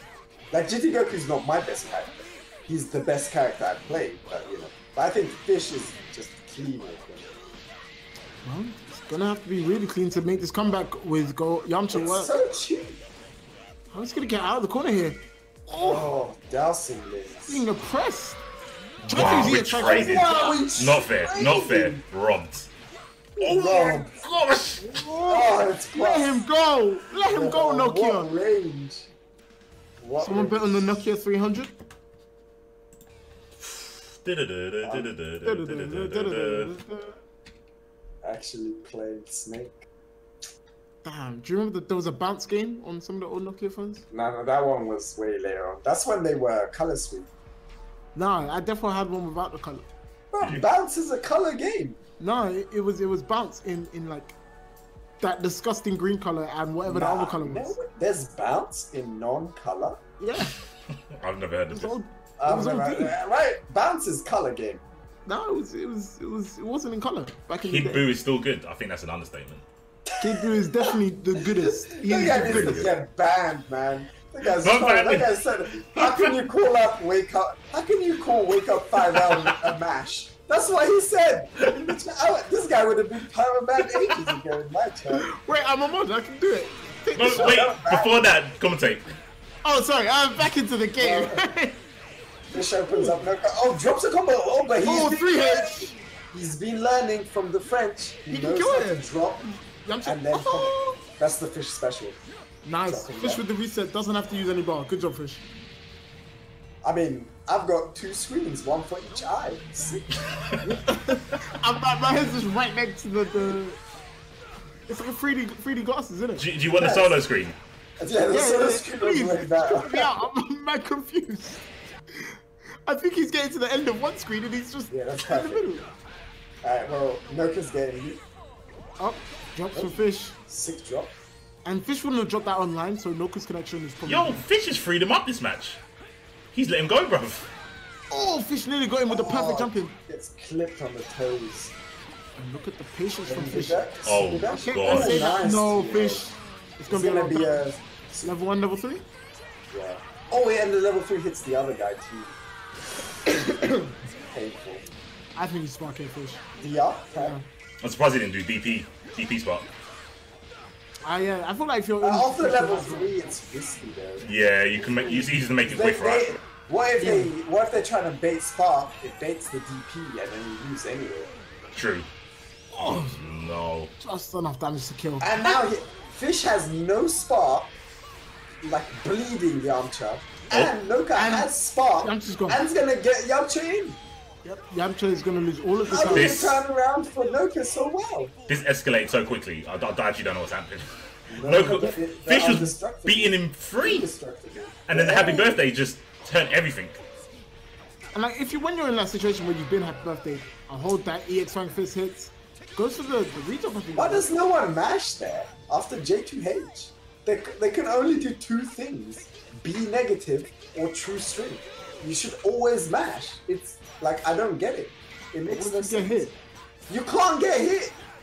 like GT Goku is not my best character. He's the best character I've played, but you know. But I think Fish is just clean well, it's gonna have to be really clean to make this comeback with Go Yamcha It's work. so cheap. How's he gonna get out of the corner here? Oh, Oh, dousing this. being oppressed. Wow, we traded. Wow, we Not fair. Not fair. traded. Robbed. Oh, oh Gosh. oh, Let close. him go! Let him go, Oh, What Nokia! range? What Someone bet on the? Nokia 300? Actually played Snake. Damn, do you remember that there was a bounce game on some of the old Nokia phones? No, no, that one was way later on. That's when they were color sweep. Nah, I definitely had one without the color. Bro, Bounce is a color game. No, it, it was it was bounce in in like that disgusting green color and whatever the other color no, was. there's Bounce in non-color. Yeah, I've never heard it of was this. Old. Um, was all right, green. right, Bounce's color game. No, it was it was it was it wasn't in color back in the Kid day. Buu is still good. I think that's an understatement. Kid Buu is definitely the goodest. He That is guy the goodest. get banned, man. That guy's Not trying, that guy said, how can you call up wake up? How can you call wake up five L a mash? That's what he said. This guy would have been power man ages ago in my time. Wait, I'm a mod. I can do it. Take No, this shot. wait, up, man. before that, commentate. Oh, sorry. I'm back into the game. Fish opens up. No, oh, drops a combo. Oh, but he's oh, been three hits. He's been learning from the French. He, He can knows kill how to drop, Yamcha. and then Oh! that's the fish special. Nice. Dropping Fish that. with the reset doesn't have to use any bar. Good job, Fish. I mean, I've got two screens, one for each eye. Sick. I'm, my, my head's just right next to the. the... It's like a 3D 3D glasses, isn't it? Do, do you want the solo screen? Yeah, the Yeah, solo yeah, screen please. was like that. Yeah, I'm mad confused. I think he's getting to the end of one screen and he's just Yeah, that's in the middle. Alright, well, Noka's getting Up, drops for Fish. sick drop. And Fish wouldn't have dropped that online, so Noka's connection is probably. Yo, Fish has freed him up this match. He's let him go, bro. Oh, Fish nearly got him with the perfect Oh, jumping. Gets clipped on the toes. And look at the patience from Fish. that? Oh, Okay, God. let's say that. nice. No, Yeah. Fish. It's It's gonna be a gonna be a uh, Level one, level three. yeah. Oh yeah, and the level three hits the other guy too. Painful. I think he's smart, Fish. Yeah. Okay. I'm surprised he didn't do DP. DP spot. I uh, I feel like if you're Uh, in after Fish, level three, it's risky though. Yeah, you can make. It's easy to make it quick, right? what if they? What if they're trying to bait Spark? It baits the DP and then you lose anyway. True. Oh, No. just enough damage to kill. And now he, Fish has no Spark, like bleeding the Yamcha, and Noka And has Spark, Yamcha's gone. and he's gonna get Yamcha in. Yep, Yamcha is gonna lose all of his How did health. they This- turn around for Noka so well? This escalated so quickly. I, I actually don't know what's happening. No, No, they- Fish was beating him free, and then the Happy Birthday just turned everything. And like, if you when you're in that situation where you've been happy birthday, I hold that EX Fang Fist hits, goes for the the rejump. I think. Why does no one mash there after J2H? They, they can only do two things be negative or true string. You should always mash. It's like, I don't get it. It makes no you sense. get hit? You can't get hit.